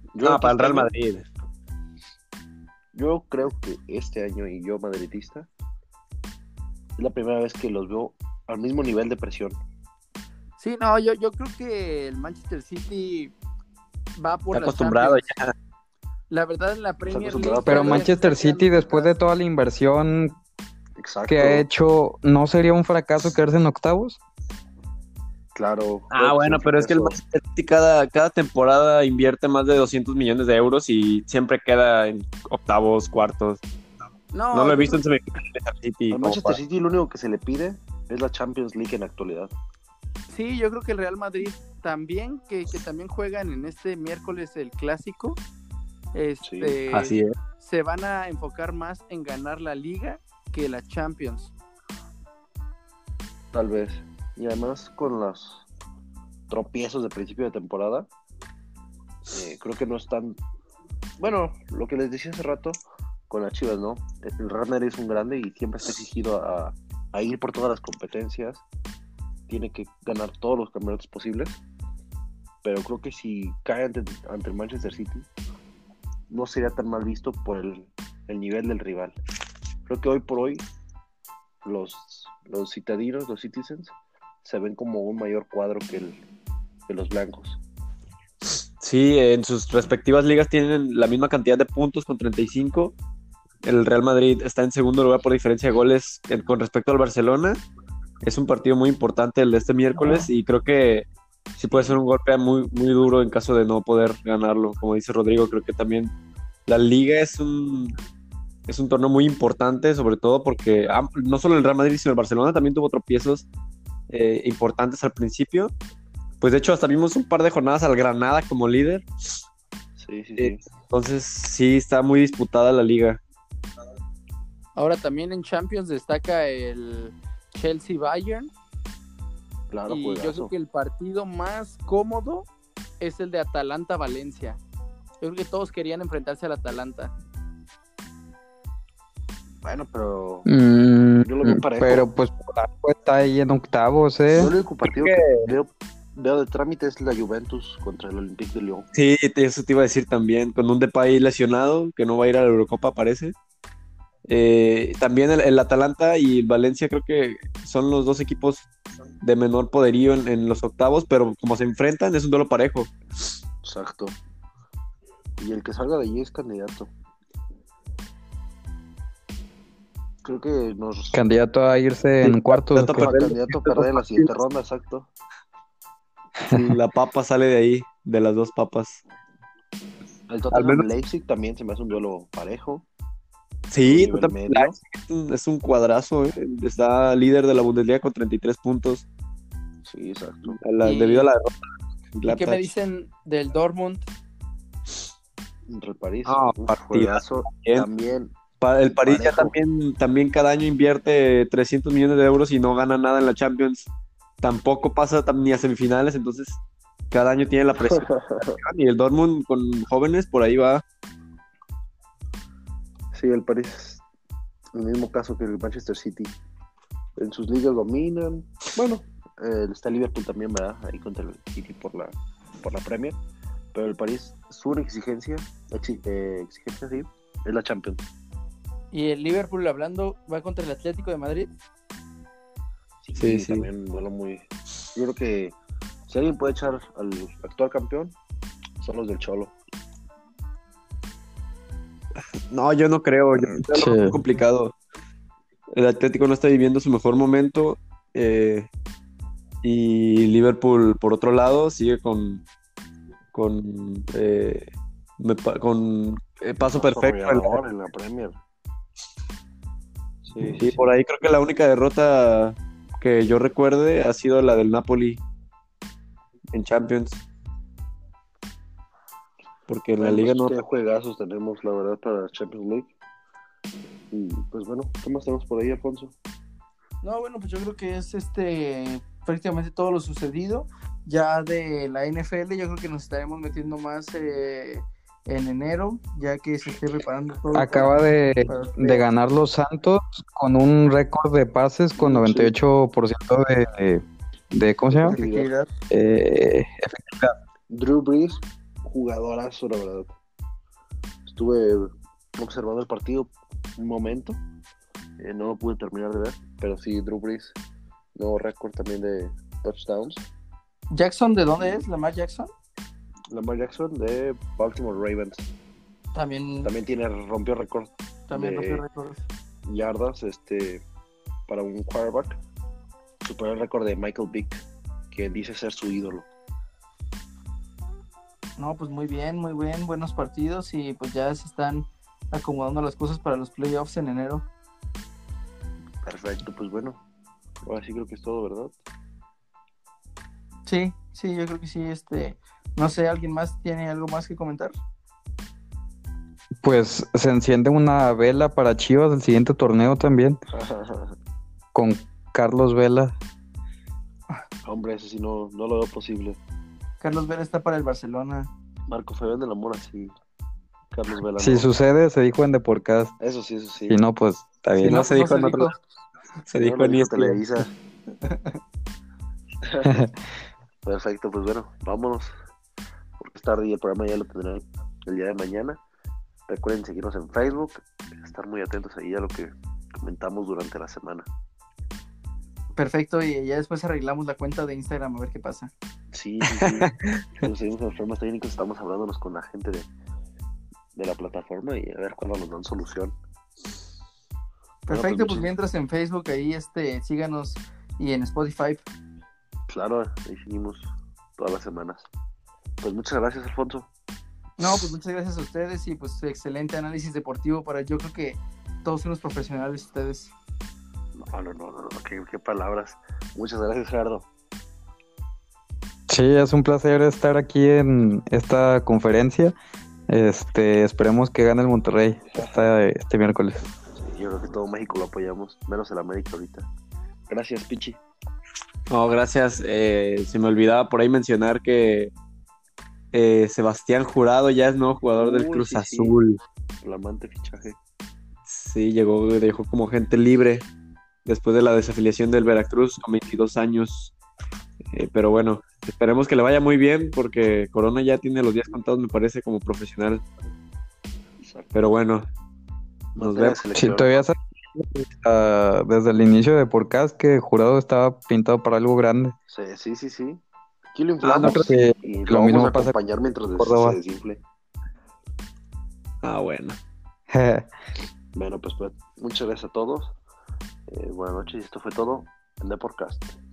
Yo Ah, para el Real tengo- Madrid. Yo creo que este año, y yo madridista, es la primera vez que los veo al mismo nivel de presión. Sí, no, yo, yo creo que el Manchester City va por Está la acostumbrado Champions. La verdad, en la Premier League. Pero Manchester City, después de toda la inversión Exacto. que ha hecho, ¿no sería un fracaso quedarse en octavos? Claro. Ah, bueno, pero es que el Manchester City cada, cada temporada invierte más de 200 millones de euros y siempre queda en octavos, cuartos. No, No lo he visto en semifinales City. Al Manchester City lo único que se le pide es la Champions League en la actualidad. Sí, yo creo que el Real Madrid también, que, que también juegan en este miércoles el clásico. Este, Así es. se van a enfocar más en ganar la liga que la Champions. Tal vez. Y además con los tropiezos de principio de temporada, eh, creo que no están... Bueno, lo que les decía hace rato con las Chivas, ¿no? El Madrid es un grande y siempre está exigido a, a ir por todas las competencias. Tiene que ganar todos los campeonatos posibles. Pero creo que si cae ante, ante el Manchester City, no sería tan mal visto por el, el nivel del rival. Creo que hoy por hoy los, los citadinos, los citizens, se ven como un mayor cuadro que, el, que los blancos. Sí, en sus respectivas ligas tienen la misma cantidad de puntos con 35. El Real Madrid está en segundo lugar por diferencia de goles con respecto al Barcelona. Es un partido muy importante el de este miércoles y creo que sí puede ser un golpe muy, muy duro en caso de no poder ganarlo. Como dice Rodrigo, creo que también la liga es un, es un torneo muy importante, sobre todo porque ah, no solo el Real Madrid, sino el Barcelona también tuvo tropiezos eh, importantes al principio. Pues de hecho hasta vimos un par de jornadas al Granada como líder. Sí, sí, Eh, sí. Entonces sí está muy disputada la liga. Ahora también en Champions destaca el Chelsea Bayern. Claro, y yo creo que el partido más cómodo es el de Atalanta Valencia. Yo creo que todos querían enfrentarse al Atalanta. Bueno, pero Mm, Yo lo veo parejo. pero pues por algo está ahí en octavos, ¿eh? el único partido que veo, veo de trámite es la Juventus contra el Olympique de Lyon. Sí, eso te iba a decir también, con un Depay lesionado, que no va a ir a la Eurocopa, parece. Eh, también el, el Atalanta y el Valencia creo que son los dos equipos de menor poderío en, en los octavos, pero como se enfrentan es un duelo parejo. Exacto. Y el que salga de allí es candidato. Creo que nos Candidato a irse en cuartos. candidato candidato a perder en la siguiente ronda, exacto. Sí, la papa sale de ahí, de las dos papas. El Tottenham menos- Leipzig también se me hace un duelo parejo. Sí, es un- cuadrazo, ¿eh? está líder de la Bundesliga con 33 puntos, Sí, exacto. a la- Y- debido a la derrota. ¿Y qué me dicen del Dortmund? Entre el París, Ah, partidazo juegazo. también. El París ya también, también cada año invierte 300 millones de euros y no gana nada en la Champions. Tampoco pasa ni a semifinales, entonces cada año tiene la presión. y el Dortmund con jóvenes por ahí va. sí, el París, el mismo caso que el Manchester City. En sus ligas dominan. Bueno, eh, está Liverpool también, ¿verdad? Ahí contra el City por la, por la Premier. Pero el París, su exigencia, exi- eh, exigencia sí, es la Champions. Y el Liverpool, hablando, va contra el Atlético de Madrid. Sí, sí. También duelo muy. Yo creo que si alguien puede echar al actual campeón, son los del Cholo. No, yo no creo, yo, Sí. muy complicado. El Atlético no está viviendo su mejor momento eh, y Liverpool, por otro lado, sigue con con eh, me con eh, paso perfecto. en la Premier. Sí, Sí, por ahí creo que la única derrota que yo recuerde ha sido la del Napoli en Champions. Porque en la Bueno, liga no. qué juegazos tenemos, la verdad, para Champions League. Y pues bueno, ¿qué más tenemos por ahí, Alfonso? No, bueno, pues yo creo que es este prácticamente todo lo sucedido. Ya de la NFL, yo creo que nos estaremos metiendo más eh, en enero, ya que se esté preparando todo. Acaba para- de, para de ganar los Santos con un récord de pases con Sí. 98% de, de, ¿cómo se llama? Efectividad. Eh, Drew Brees, jugadorazo, la verdad. Estuve observando el partido un momento. eh, no lo pude terminar de ver, pero sí, Drew Brees, nuevo récord también de touchdowns. Jackson, ¿de dónde es? ¿Lamar Jackson? Lamar Jackson de Baltimore Ravens. También, También tiene, rompió récord también rompió récords. yardas este, para un quarterback. Superó el récord de Michael Vick, que dice ser su ídolo. No, pues muy bien, muy bien, buenos partidos y pues ya se están acomodando las cosas para los playoffs en enero. Perfecto, pues bueno. Ahora sí creo que es todo, ¿verdad? Sí, sí, yo creo que sí, este, no sé, ¿alguien más tiene algo más que comentar? pues se enciende una vela para Chivas del siguiente torneo también con Carlos Vela. Hombre, ese sí no, no lo veo posible. Carlos Vela está para el Barcelona. Marco Fabián de la Mora, sí. Carlos Vela. Si no. sucede, se dijo en Deporcast. Eso sí, eso sí. Si no, pues está bien. no se dijo en otro- Se No, dijo en dijo ESPN. Televisa. Perfecto, pues bueno, vámonos. Porque es tarde y el programa ya lo tendrán el día de mañana. Recuerden seguirnos en Facebook, estar muy atentos ahí a lo que comentamos durante la semana. Perfecto, y ya después arreglamos la cuenta de Instagram a ver qué pasa. Sí, sí, sí. Nos seguimos en los problemas técnicos, estamos hablándonos con la gente de, de la plataforma y a ver cuándo nos dan solución. Perfecto, pues, pues mientras en Facebook ahí este síganos y en Spotify. Claro, ahí seguimos todas las semanas. Pues muchas gracias, Alfonso. No, pues muchas gracias a ustedes y pues excelente análisis deportivo para yo creo que todos unos profesionales ustedes. No, no, no, no, no, qué, qué palabras. Muchas gracias, Gerardo. Sí, es un placer estar aquí en esta conferencia. Este, esperemos que gane el Monterrey esta- este miércoles. Sí, yo creo que todo México lo apoyamos, menos el América ahorita. Gracias, Pichi. No, gracias. Eh, se me olvidaba por ahí mencionar que eh, Sebastián Jurado ya es nuevo jugador del Cruz sí, sí. Azul. Flamante fichaje. Sí, llegó, dejó como gente libre después de la desafiliación del Veracruz con 22 años. Eh, pero bueno, esperemos que le vaya muy bien porque Corona ya tiene los días contados, me parece, como profesional. Exacto. Pero bueno, nos vemos. Sí, selección. todavía ah, desde el inicio de podcast que Jurado estaba pintado para algo grande. Sí, sí, sí, sí. Aquí lo Ah, inflamos no creo que y lo, lo vamos mismo a pasa acompañar mientras se desinfle. Ah, bueno. Bueno, pues, pues muchas gracias a todos. Eh, buenas noches y esto fue todo en The Podcast.